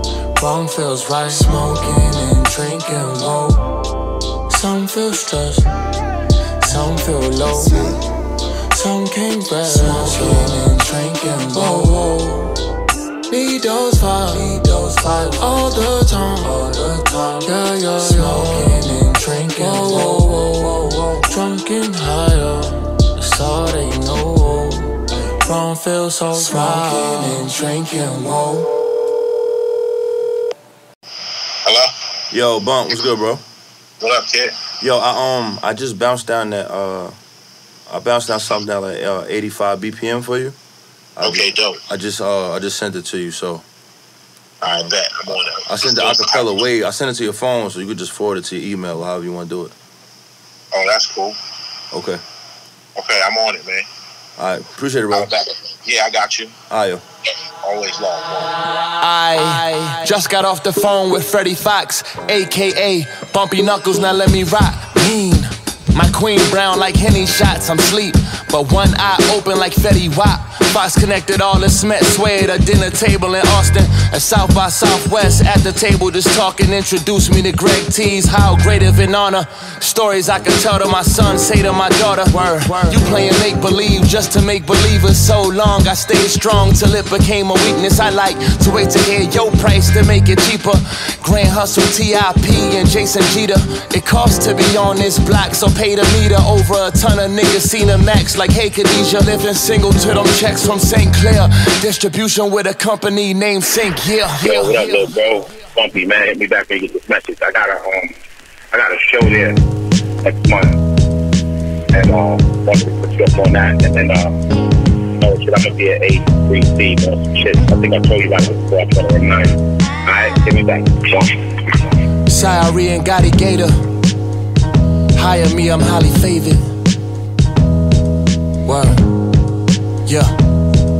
Wrong feels right, smoking and drinking, whoa. Some feel stressed, some feel low. Some can't rest, smoking and drinking, whoa. Need those vibes, need those vibes all the time, all the time. Yeah, yeah, Smoking and drinking, whoa, whoa, whoa, whoa. Drunk and higher, that's all they know. Wrong feels so smoking and drinking, whoa. Hello? Yo, Bump, what's good, bro? What up, kid? Yo, I um, I just bounced down that uh, I bounced down something down like uh, 85 BPM for you. I Okay, dope. I just uh, I just sent it to you, so I bet. I'm on it. I sent the acapella way. I sent it to your phone, so you could just forward it to your email, however you want to do it. Oh, that's cool. Okay. Okay, I'm on it, man. All right, appreciate it, bro. Yeah, I got you. All right, yo. Always long, bro. I just got off the phone with Freddie Foxxx, aka Bumpy Knuckles. Now let me rock. Mean. My queen brown like Henny shots. I'm sleep, but one eye open like Fetty Wap. Fox connected all the Smet sway at a dinner table in Austin. At South by Southwest at the table just talking. Introduced me to Greg T's. How great of an honor. Stories I can tell to my son, say to my daughter. Word. You playing make believe just to make believers. So long I stayed strong till it became a weakness. I like to wait to hear your price to make it cheaper. Grand Hustle, TIP, and Jason Jeter. It costs to be on this block, so pay the meter. Over a ton of niggas seen a max like Hey Khadijah. Living single to them checks from St. Clair. Distribution with a company named Sync. Yeah, Yo, what up, little bro? Bumpy, man, hit me back when you get this message. I got a um, I got a show there next month, and um, wanted to put you up on that, and then um, oh shit, I'm gonna be at eight three C doing some shit. I think I told you about this before. I want to remind you. All right, hit me back. Syrie and Gotti Gator. Hire me, I'm highly favored. Word. Yeah.